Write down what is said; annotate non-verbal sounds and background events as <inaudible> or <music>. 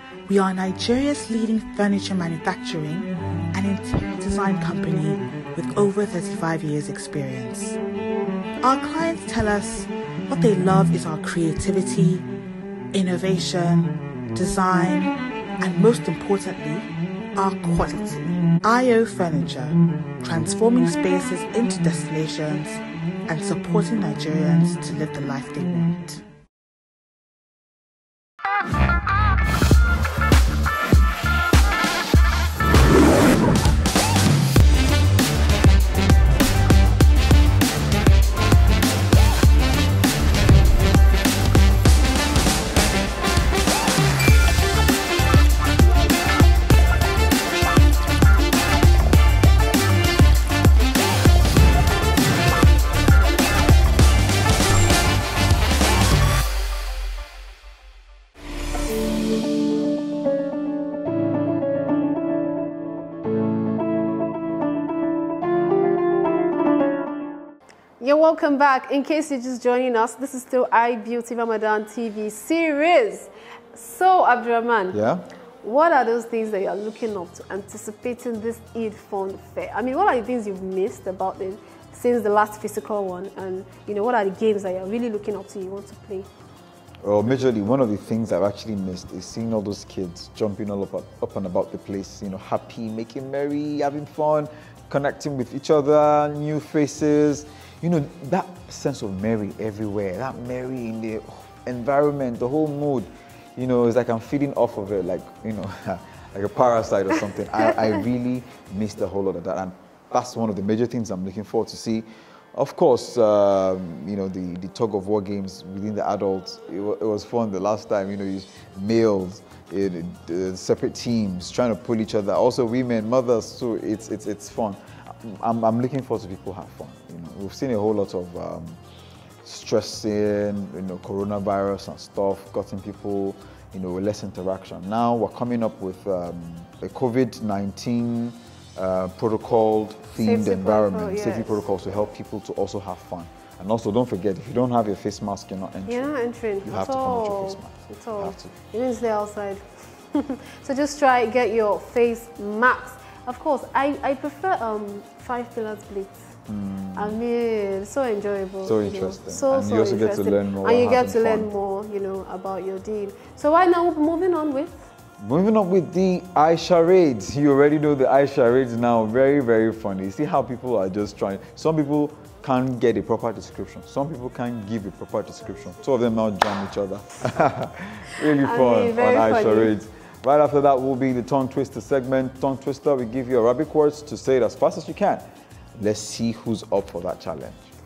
We are Nigeria's leading furniture manufacturing and interior design company with over 35 years experience. Our clients tell us what they love is our creativity, innovation, design, and most importantly, our quality. IO Furniture, transforming spaces into destinations and supporting Nigerians to live the life they want. Welcome back. In case you're just joining us, this is still iBeauty Ramadan TV series. So, Abdurrahman, Yeah. what are those things that you're looking up to, anticipating this Eid Fund Fair? I mean, what are the things you've missed about it since the last physical one? And, you know, what are the games that you're really looking up to, you want to play? Well, majorly, one of the things I've actually missed is seeing all those kids jumping all up, up and about the place, you know, happy, making merry, having fun, connecting with each other, new faces. You know, that sense of merry everywhere, that merry in the environment, the whole mood. You know, it's like I'm feeding off of it, like, you know, <laughs> like a parasite or something. I, I really missed a whole lot of that. And that's one of the major things I'm looking forward to see. Of course, um, you know the, the tug of war games within the adults. It, it was fun the last time. You know, you, males, it, uh, separate teams trying to pull each other. Also, women, mothers. So it's it's it's fun. I'm, I'm looking forward to people have fun. You know, we've seen a whole lot of um, stressing, you know, coronavirus and stuff, gotten people, you know, with less interaction. Now we're coming up with um, a COVID-19 uh, protocol themed Safety environment, protocol, safety protocols to help people to also have fun. And also, don't forget, if you don't have your face mask, you're not entering. You're not entering You have to come with your face mask. At all. have to. You to stay outside. <laughs> so just try get your face mask. Of course, I, I prefer um five pillars blitz. Mm. I mean, so enjoyable. So you know. interesting. So And you so also get to learn more And you get to having learn more, you know, about your deed. So right now, moving on with. Moving on with the iCharades. You already know the iCharades now. Very, very funny. See how people are just trying. Some people can't get a proper description. Some people can't give a proper description. Two of them now jam each other. <laughs> really I fun mean, on eye funny. charades. Right after that will be the tongue twister segment. Tongue twister, we give you Arabic words to say it as fast as you can. Let's see who's up for that challenge.